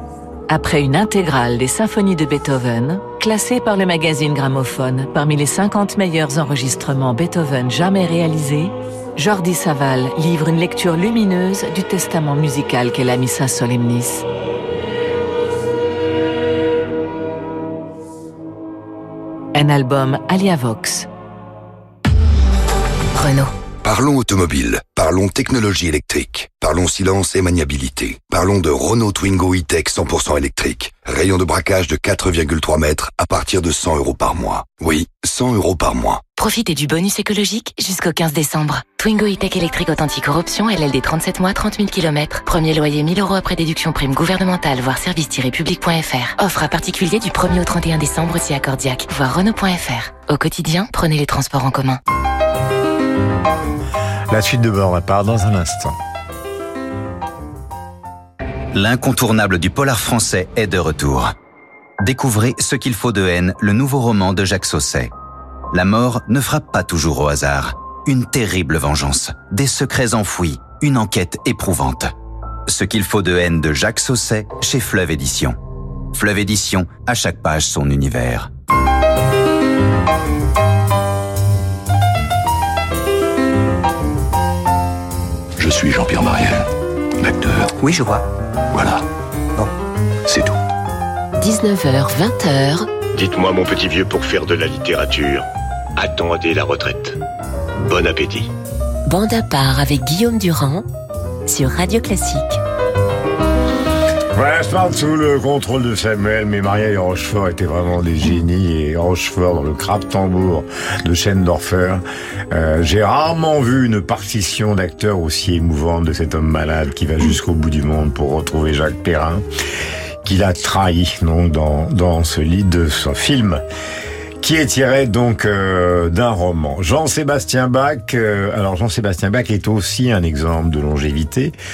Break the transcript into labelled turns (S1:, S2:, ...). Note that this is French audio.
S1: Après une intégrale des symphonies de Beethoven, classée par le magazine Gramophone parmi les 50 meilleurs enregistrements Beethoven jamais réalisés, Jordi Saval livre une lecture lumineuse du testament musical qu'est la Missa Solemnis. Un album Aliavox.
S2: Renault. Parlons automobile, parlons technologie électrique, parlons silence et maniabilité, parlons de Renault Twingo e-Tech 100% électrique. Rayon de braquage de 4,3 mètres à partir de 100 euros par mois. Oui, 100 euros par mois.
S3: Profitez du bonus écologique jusqu'au 15 décembre. Twingo e-Tech électrique authentique corruption, LLD 37 mois, 30 000 km. Premier loyer 1000 euros après déduction prime gouvernementale, voire service-public.fr. Offre à particulier du 1er au 31 décembre si accordiaque, voire Renault.fr. Au quotidien, prenez les transports en commun.
S4: La suite de bord à part dans un instant.
S5: L'incontournable du polar français est de retour. Découvrez Ce qu'il faut de haine, le nouveau roman de Jacques Sausset. La mort ne frappe pas toujours au hasard. Une terrible vengeance, des secrets enfouis, une enquête éprouvante. Ce qu'il faut de haine de Jacques Sausset chez Fleuve Édition. Fleuve Édition, à chaque page son univers.
S6: Suis Jean-Pierre Mariel, l'acteur.
S7: Oui, je vois.
S6: Voilà. C'est tout.
S8: 19h, 20h,
S9: Dites-moi, mon petit vieux, pour faire de la littérature, attendez la retraite. Bon appétit.
S8: bande à part avec Guillaume Durand sur Radio Classique.
S4: Voilà, je sous le contrôle de Samuel, mais Maria et Rochefort étaient vraiment des génies et Rochefort dans le crabe tambour de Schendorfer. Euh, J'ai rarement vu une partition d'acteur aussi émouvante de cet homme malade qui va jusqu'au bout du monde pour retrouver Jacques Perrin, qu'il a trahi donc dans, dans ce lit de ce film qui est tiré donc euh, d'un roman. Jean-Sébastien Bach, euh, alors Jean-Sébastien Bach est aussi un exemple de longévité